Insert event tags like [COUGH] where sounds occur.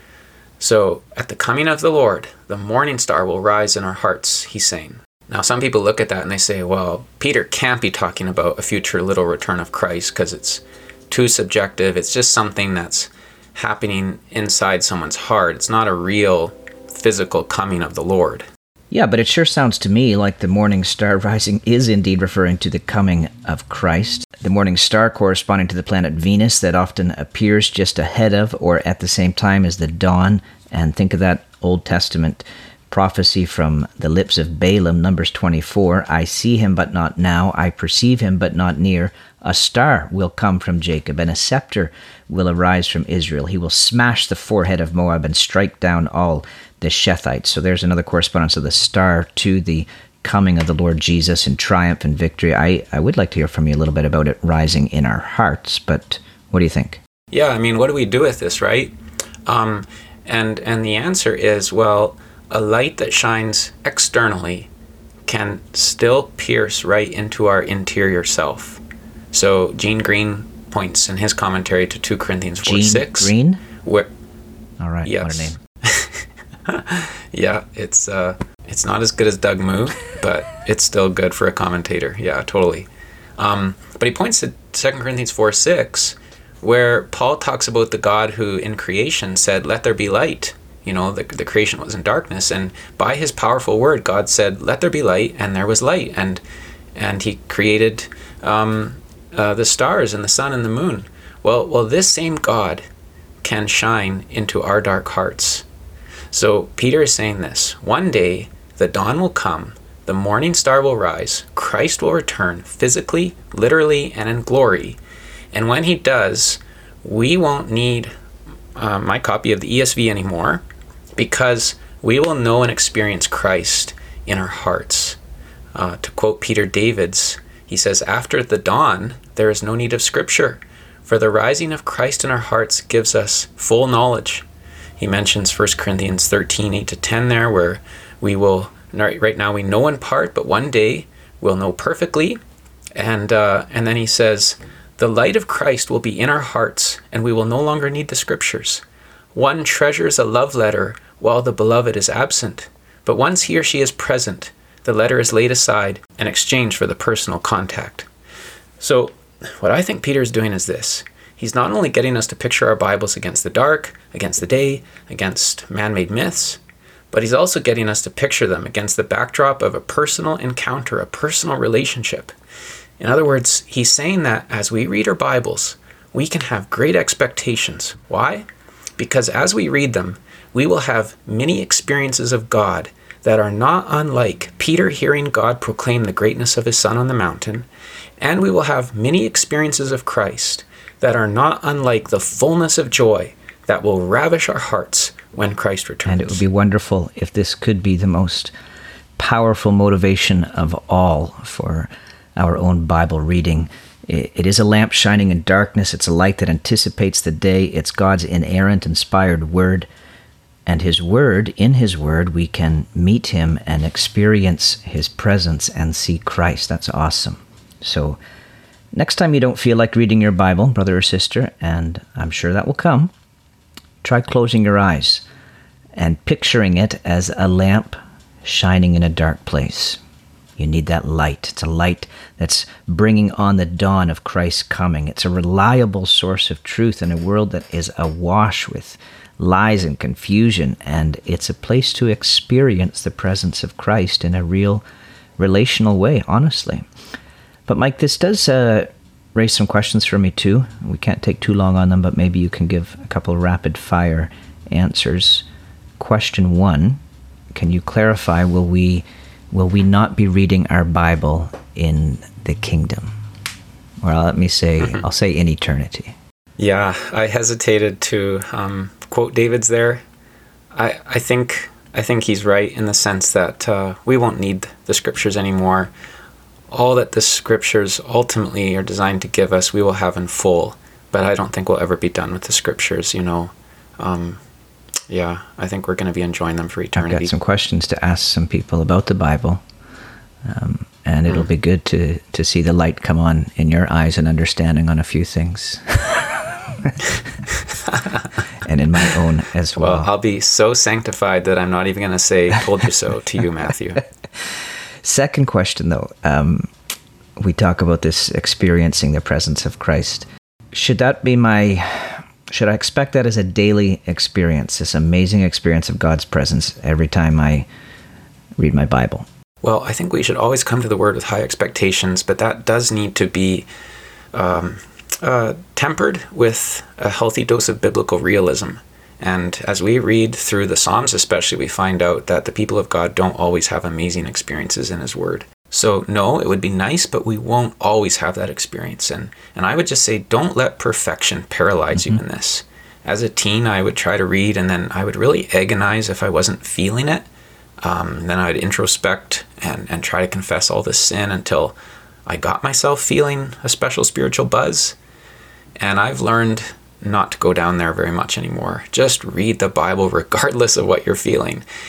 So, at the coming of the Lord, the morning star will rise in our hearts, he's saying. Now, some people look at that and they say, well, Peter can't be talking about a future little return of Christ because it's too subjective. It's just something that's happening inside someone's heart. It's not a real physical coming of the Lord. Yeah, but it sure sounds to me like the morning star [LAUGHS] rising is indeed referring to the coming of Christ. The morning star corresponding to the planet Venus that often appears just ahead of or at the same time as the dawn. And think of that Old Testament prophecy from the lips of Balaam, Numbers 24 I see him, but not now. I perceive him, but not near. A star will come from Jacob, and a scepter will arise from Israel. He will smash the forehead of Moab and strike down all the Shethites. So there's another correspondence of the star to the coming of the Lord Jesus in triumph and victory. I, I would like to hear from you a little bit about it rising in our hearts, but what do you think? Yeah, I mean, what do we do with this, right? Um, and and the answer is well, a light that shines externally can still pierce right into our interior self. So Gene Green points in his commentary to 2 Corinthians 4 Gene 6. Green? Where, All right, yes. what a name. [LAUGHS] yeah, it's uh, it's not as good as Doug Moo, but it's still good for a commentator. Yeah, totally. Um, but he points to 2 Corinthians 4 6, where Paul talks about the God who in creation said, Let there be light. You know, the, the creation was in darkness, and by his powerful word, God said, Let there be light, and there was light. And, and he created um, uh, the stars and the sun and the moon. Well, well, this same God can shine into our dark hearts. So Peter is saying this one day the dawn will come, the morning star will rise, Christ will return physically, literally, and in glory. And when he does, we won't need uh, my copy of the ESV anymore because we will know and experience Christ in our hearts. Uh, to quote Peter Davids, he says, After the dawn, there is no need of Scripture, for the rising of Christ in our hearts gives us full knowledge. He mentions 1 Corinthians 13, 8 to 10 there, where we will Right, now we know in part, but one day we'll know perfectly. And uh, and then he says, the light of Christ will be in our hearts, and we will no longer need the scriptures. One treasures a love letter while the beloved is absent, but once he or she is present, the letter is laid aside and exchanged for the personal contact. So, what I think Peter is doing is this. He's not only getting us to picture our Bibles against the dark, against the day, against man made myths, but he's also getting us to picture them against the backdrop of a personal encounter, a personal relationship. In other words, he's saying that as we read our Bibles, we can have great expectations. Why? Because as we read them, we will have many experiences of God that are not unlike Peter hearing God proclaim the greatness of his Son on the mountain, and we will have many experiences of Christ that are not unlike the fullness of joy that will ravish our hearts when Christ returns. And it would be wonderful if this could be the most powerful motivation of all for our own Bible reading. It is a lamp shining in darkness. It's a light that anticipates the day. It's God's inerrant, inspired word. And His Word, in His Word, we can meet Him and experience His presence and see Christ. That's awesome. So, next time you don't feel like reading your Bible, brother or sister, and I'm sure that will come, try closing your eyes and picturing it as a lamp shining in a dark place. You need that light. It's a light that's bringing on the dawn of Christ's coming. It's a reliable source of truth in a world that is awash with lies and confusion, and it's a place to experience the presence of Christ in a real relational way, honestly. But, Mike, this does uh, raise some questions for me, too. We can't take too long on them, but maybe you can give a couple rapid fire answers. Question one Can you clarify will we will we not be reading our Bible in the kingdom? Or let me say, mm-hmm. I'll say in eternity. Yeah, I hesitated to um, quote Davids there. I, I think I think he's right in the sense that uh, we won't need the scriptures anymore. All that the scriptures ultimately are designed to give us, we will have in full. But I don't think we'll ever be done with the scriptures. You know, um, yeah, I think we're going to be enjoying them for eternity. I've got some questions to ask some people about the Bible, um, and it'll mm. be good to to see the light come on in your eyes and understanding on a few things. [LAUGHS] and in my own as well. Well, I'll be so sanctified that I'm not even going to say "told you so" to you, Matthew. [LAUGHS] Second question, though, um, we talk about this experiencing the presence of Christ. Should that be my should I expect that as a daily experience, this amazing experience of God's presence every time I read my Bible? Well, I think we should always come to the Word with high expectations, but that does need to be um, uh, tempered with a healthy dose of biblical realism. And as we read through the Psalms, especially, we find out that the people of God don't always have amazing experiences in His Word. So, no, it would be nice, but we won't always have that experience. And, and I would just say, don't let perfection paralyze mm-hmm. you in this. As a teen, I would try to read and then I would really agonize if I wasn't feeling it. Um, then I'd introspect and, and try to confess all this sin until I got myself feeling a special spiritual buzz. And I've learned not to go down there very much anymore. Just read the Bible [LAUGHS] regardless of what you're feeling.